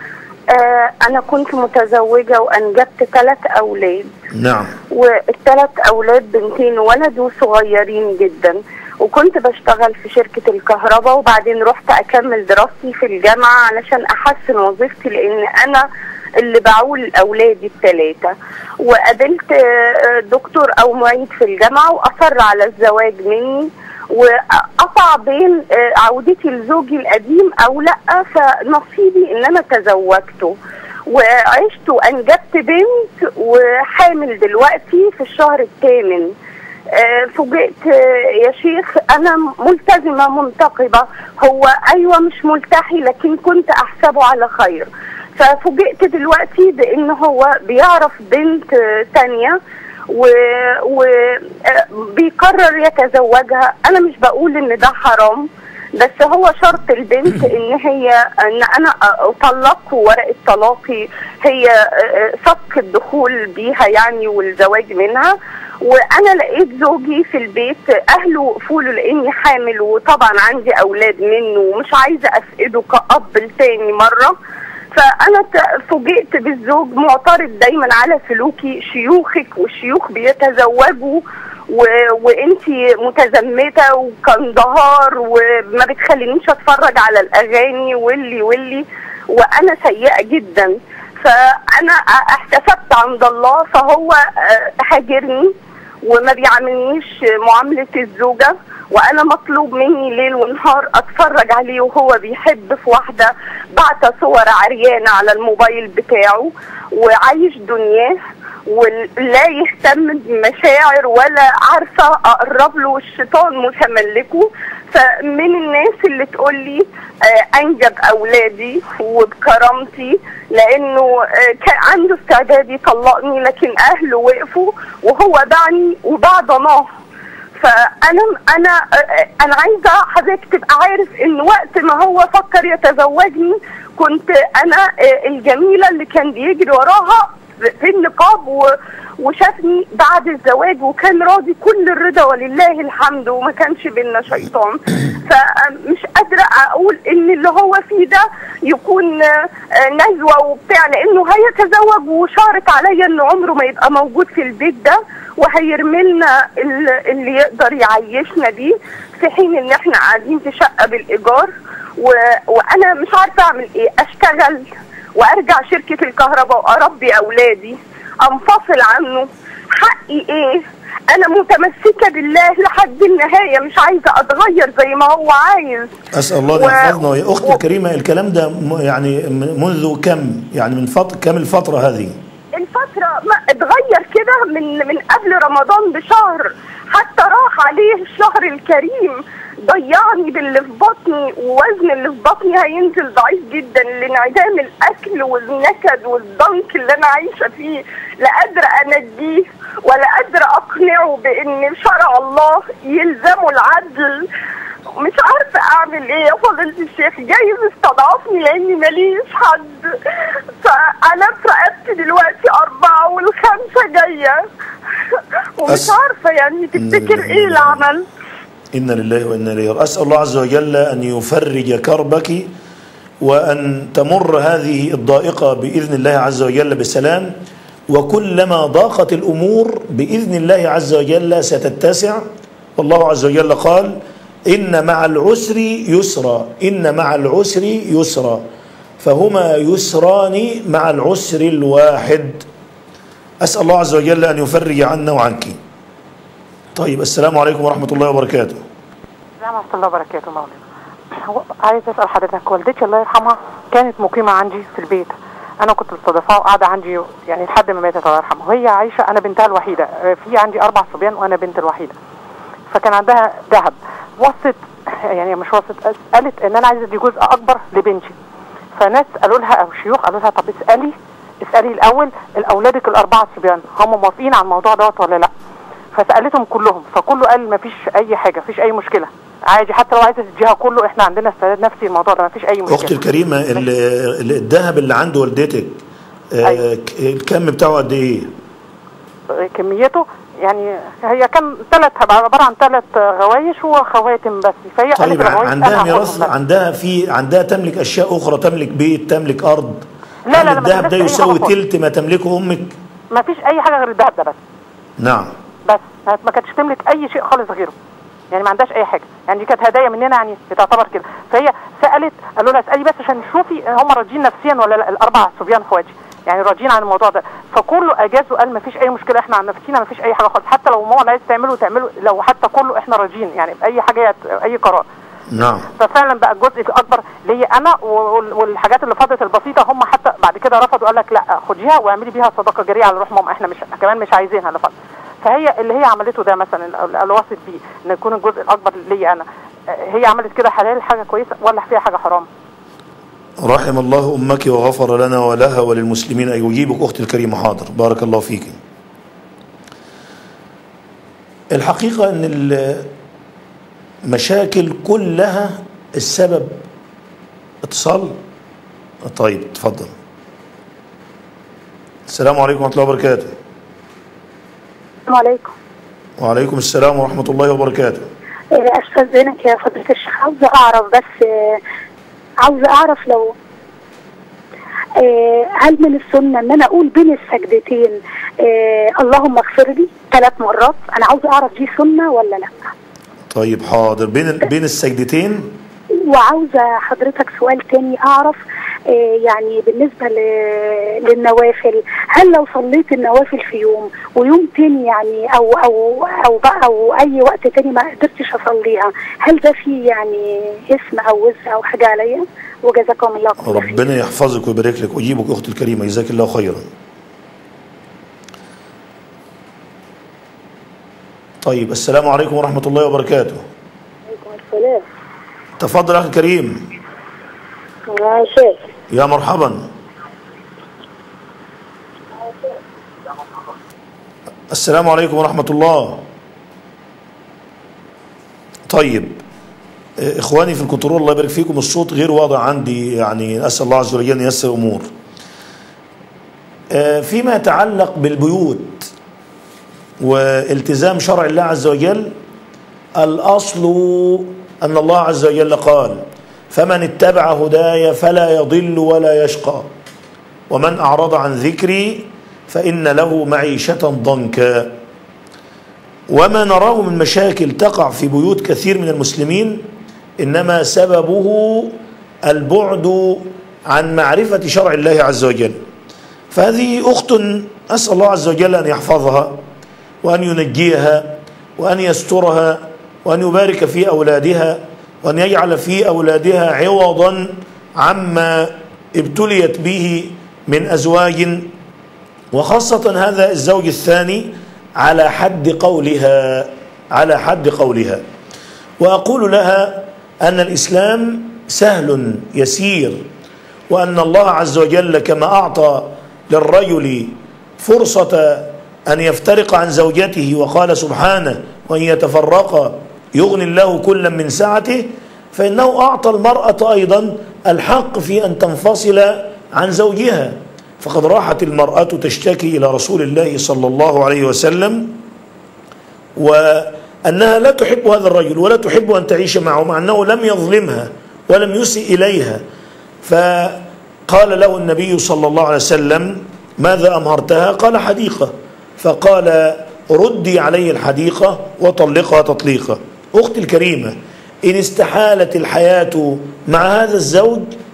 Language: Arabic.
آه أنا كنت متزوجة وأنجبت ثلاث أولاد. نعم. والثلاث أولاد بنتين ولد وصغيرين جدا. وكنت بشتغل في شركة الكهرباء وبعدين رحت أكمل دراستي في الجامعة علشان أحسن وظيفتي لأن أنا اللي بعول أولادي الثلاثة وقابلت آه، دكتور أو معيد في الجامعة وأصر على الزواج مني. وقطع بين آه، عودتي لزوجي القديم أو لأ فنصيبي إن أنا تزوجته. وعشت وأنجبت بنت وحامل دلوقتي في الشهر الثامن. فوجئت آه، يا شيخ أنا ملتزمة منتقبة. هو أيوه مش ملتحي لكن كنت أحسبه على خير. ففوجئت دلوقتي بإن هو بيعرف بنت آه، تانية وبيقرر يتزوجها. أنا مش بقول إن ده حرام بس هو شرط البنت إن هي إن أنا أطلق ورقه طلاقي هي آه، صك الدخول بيها يعني والزواج منها. وأنا لقيت زوجي في البيت أهله وقفوا لأني حامل وطبعا عندي أولاد منه ومش عايزة افقده كأب لتاني مرة. فأنا فوجئت بالزوج معترض دايما على سلوكي شيوخك والشيوخ بيتزوجوا و... وأنتي متزمتة وكندهار وما بتخلينيش أتفرج على الأغاني واللي واللي. وأنا سيئة جدا. فأنا احتسبت عند الله فهو آه، هاجرني. وما بيعاملنيش معاملة الزوجة وأنا مطلوب مني ليل ونهار أتفرج عليه وهو بيحب في واحدة بعت صور عريانة على الموبايل بتاعه وعايش دنياه ولا يهتم بمشاعر ولا عارفة أقرب له والشيطان متملكه. فمن الناس اللي تقول لي آه، أنجب أولادي وبكرامتي لأنه آه، كان عنده استعداد يطلقني لكن أهله وقفوا وهو دعني وباع ضناه فأنا أنا أنا عايزة حضرتك تبقى عارف إن وقت ما هو فكر يتزوجني كنت أنا آه، الجميلة اللي كان بيجري وراها في النقاب و... وشافني بعد الزواج وكان راضي كل الرضا ولله الحمد وما كانش بينا شيطان. فمش قادرة أقول إن اللي هو فيه ده يكون آه، نزوة وبتاع لأنه هيتزوج وشارط عليا إن عمره ما يبقى موجود في البيت ده وهيرمي لنا ال- اللي يقدر يعيشنا بيه في حين إن إحنا قاعدين في شقة بالإيجار. و... وأنا مش عارفة أعمل إيه أشتغل؟ وأرجع شركة الكهرباء وأربي أولادي أنفصل عنه. حقي إيه؟ أنا متمسكة بالله لحد النهاية مش عايزة أتغير زي ما هو عايز. أسأل الله و- يحفظنا يا أختي و- الكريمة الكلام ده يعني منذ كم؟ يعني من فتره كم الفترة هذه؟ الفترة ما اتغير كده من من قبل رمضان بشهر. حتى راح عليه الشهر الكريم. ضيعني باللي في بطني ووزن اللي في بطني هينزل ضعيف جدا لانعدام الأكل والنكد والضنك اللي أنا عايشة فيه. لا قادرة أنجيه ولا قادرة أقنعه بإن شرع الله يلزمه العدل. مش عارفة أعمل إيه. يا فضيله الشيخ جايز استضعفني لأني ماليش حد. فأنا في رقبتي دلوقتي أربعة والخمسة جاية. ومش عارفة يعني تفتكر إيه العمل. إنا لله وإنا إليه. أسأل الله عز وجل أن يفرج كربك وأن تمر هذه الضائقة بإذن الله عز وجل بسلام. وكلما ضاقت الأمور بإذن الله عز وجل ستتسع. والله عز وجل قال إن مع العسر يسرا إن مع العسر يسرا. فهما يسران مع العسر الواحد. أسأل الله عز وجل أن يفرج عنا وعنك. طيب السلام عليكم ورحمة الله وبركاته. السلام ورحمة الله وبركاته مولانا عايز أسأل حضرتك والدتي الله يرحمها كانت مقيمة عندي في البيت. أنا كنت مستضيفاها وقاعدة عندي يعني لحد ما ماتت الله يرحمها. وهي عايشة أنا بنتها الوحيدة. آه، في عندي أربع صبيان وأنا بنت الوحيدة. فكان عندها ذهب. وصت يعني مش وصت قالت إن أنا عايزة أدي جزء أكبر لبنتي. فناس قالوا لها أو شيوخ قالوا لها طب اسألي اسألي الأول الأولادك الأربعة صبيان هم موافقين على الموضوع دوت ولا لأ؟ فسألتهم كلهم فكله قال ما فيش أي حاجة مفيش أي مشكلة عادي حتى لو عايزة تديها كله إحنا عندنا استعداد نفسي الموضوع ده ما فيش اي مشكلة أختي الكريمه ال- ال- الذهب اللي عند والدتك آه، أيوة. الكم بتاعه قد إيه؟ كميته يعني هي كان ثلاث عبارة عن ثلاث غوايش وخواتم بس فهي طيب عندها ميراث. عندها في عندها تملك أشياء أخرى تملك بيت تملك أرض لا، لا، الذهب ده يساوي. تلت ما تملكه أمك؟ ما فيش أي حاجة غير الذهب ده بس نعم بس ما كانتش تملك أي شيء خالص غيره. يعني ما عندهاش أي حاجة. يعني دي كانت هدايا مننا يعني بتعتبر كده. فهي سألت قالوا لها اسألي بس عشان شوفي هم راضيين نفسيا ولا لأ الأربع صبيان اخواتي يعني راضيين عن الموضوع ده. فكله اجاز وقال ما فيش أي مشكلة إحنا عن نفسينا ما فيش أي حاجة خالص. حتى لو ماما عايز تعمله تعمله لو حتى كله إحنا راضيين. يعني باي حاجة أي قرار. نعم. ففعلا بقى الجزء الأكبر ليا أنا وال- والحاجات اللي فضلت البسيطة هم حتى بعد كده رفضوا قال لك لأ خديها واعملي بيها صدقه جاريه على روح ماما. إحنا مش كمان مش عايزينها لفضل فهي اللي هي عملته ده مثلا اللي وصت بيه إن يكون الجزء الأكبر ليا أنا. آه، هي عملت كده حلال حاجة كويسة ولا فيها حاجة حرام؟ رحم الله أمك وغفر لنا ولها وللمسلمين. ان يجيبك أختي الكريمة حاضر. بارك الله فيك. الحقيقة إن المشاكل كلها السبب. اتصال؟ طيب تفضل السلام عليكم ورحمة الله وبركاته. السلام عليكم. وعليكم السلام ورحمة الله وبركاته. إيه، استاذنك يا فضيلة الشيخ. عاوزة أعرف بس عاوزة أعرف لو آه، هل من السنة إن أنا أقول بين السجدتين آه، اللهم اغفر لي ثلاث مرات؟ أنا عاوزة أعرف دي سنة ولا لأ. طيب حاضر. بين بين السجدتين؟ وعاوزة حضرتك سؤال تاني أعرف يعني بالنسبة ل- للنوافل هل لو صليت النوافل في يوم ويوم تاني يعني أو أو أو بقى أو أي وقت تاني ما قدرتش أصليها هل ده فيه يعني اسم أو وزن أو حاجة عليا؟ وجزاكم الله خير. ربنا يحفظك ويبارك لك ويجيبك أختي الكريمة. جزاك الله خيرا. طيب السلام عليكم ورحمة الله وبركاته. عليكم السلام. تفضل أخي الكريم. يا شيخ. يا مرحبا. السلام عليكم ورحمة الله. طيب إخواني في الكنترول الله يبارك فيكم. الصوت غير واضح عندي يعني أسأل الله عز وجل أن ييسر الأمور. آه، فيما يتعلق بالبيوت والتزام شرع الله عز وجل الأصل أن الله عز وجل قال فمن اتبع هداي فلا يضل ولا يشقى. ومن أعرض عن ذكري فإن له معيشة ضنكا. وما نراه من مشاكل تقع في بيوت كثير من المسلمين إنما سببه البعد عن معرفة شرع الله عز وجل. فهذه أخت أسأل الله عز وجل أن يحفظها وأن ينجيها وأن يسترها وأن يبارك في أولادها وأن يجعل في أولادها عوضا عما ابتليت به من أزواج وخاصة هذا الزوج الثاني على حد قولها على حد قولها. وأقول لها أن الإسلام سهل يسير وأن الله عز وجل كما أعطى للرجل فرصة أن يفترق عن زوجته وقال سبحانه وأن يتفرقا يغني الله كلا من سعته فإنه أعطى المرأة أيضا الحق في أن تنفصل عن زوجها. فقد راحت المرأة تشتكي إلى رسول الله صلى الله عليه وسلم وأنها لا تحب هذا الرجل ولا تحب أن تعيش معه مع أنه لم يظلمها ولم يسئ إليها. فقال له النبي صلى الله عليه وسلم ماذا أمهرتها؟ قال حديقة. فقال ردي عليه الحديقة وطلقها تطليقا. أختي الكريمة إن استحالت الحياة مع هذا الزوج